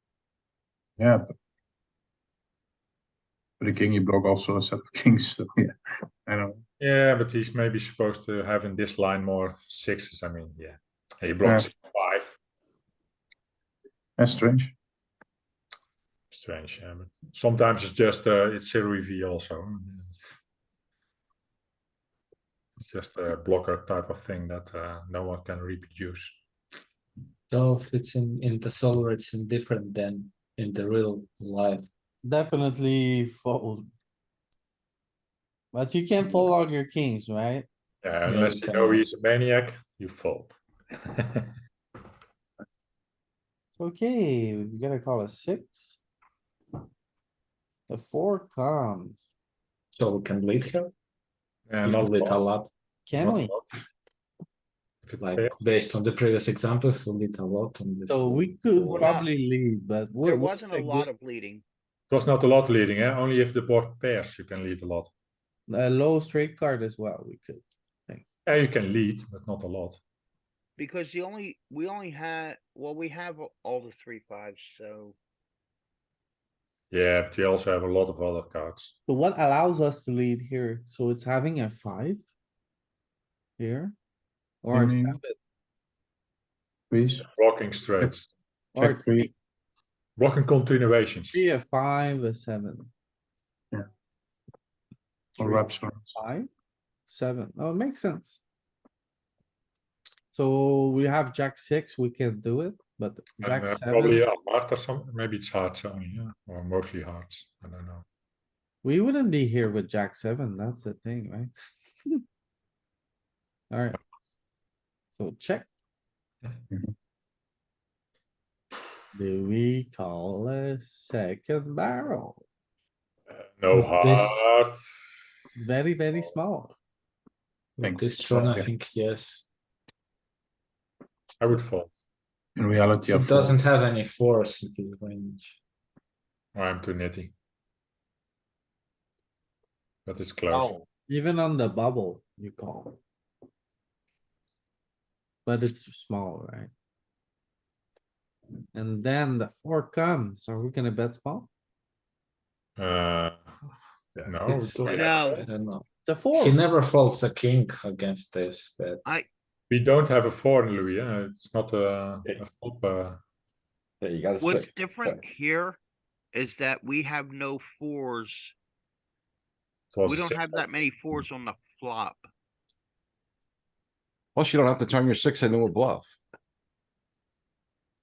Yeah. but- But a king you block also a set of kings, so yeah, I don't. know. Yeah, but he's maybe supposed to have in this line more sixes. I mean, yeah, he blocks five. That's strange. Strange. Yeah, but sometimes it's just uh, it's zero EV also. It's just a blocker type of thing that uh, no one can reproduce. So if it's in, in the solar, it's indifferent than in the real life. Definitely fold. But you can't Mm-hmm. fold all your kings, right? Yeah, Uh, unless you you know cannot. he's a maniac, you fold. Okay, we gotta call a six. The four comes, So we can lead here, yeah, if we not lead a fold, lot, can not we? fold. If it like fails, based on the previous examples, we lead a lot on this. So we could probably lead, but. what- There what's wasn't a lot of bleeding. it was not a lot leading, eh? only if the board pairs you can lead a lot. good- A low straight card as well, we could. Yeah, you can lead, but not a lot. Because the only, we only had, well, we have a- all the three fives, so. Yeah, but you also have a lot of other cards. So what allows us to lead here? So it's having a five? Here? Or a mean- seven, Please, Blocking straights, or check three. blocking continuations. three, a five, a seven, or three. wraps around. five, seven. Oh, it makes sense. So we have jack six, we can do it, but jack And, uh, Probably seven, a heart or something, maybe it's hearts only, yeah, or mostly hearts, I don't know. we wouldn't be here with jack seven, that's the thing, right? Alright. So check. Mhm. Do we call a second barrel? Uh, No But this- heart. It's very, Oh. very small. Thank This you. turn, I Yeah. think, yes, I would fold, In reality, I it fold. doesn't have any force in his range. or I'm too nitty. But it's close, Oh, Even on the bubble, you call. But it's small, right? And then the four comes, are we gonna bet small? uh, no. It's we- like, No. I don't know, The four, he never folds a king against this, but We don't have a four in Louis, yeah, it's not a, Yeah. a flop, uh, Yeah, you gotta what's say, different here is that we have no fours. it was We a don't six. have that many fours on the flop. plus you don't have to turn your six into a bluff.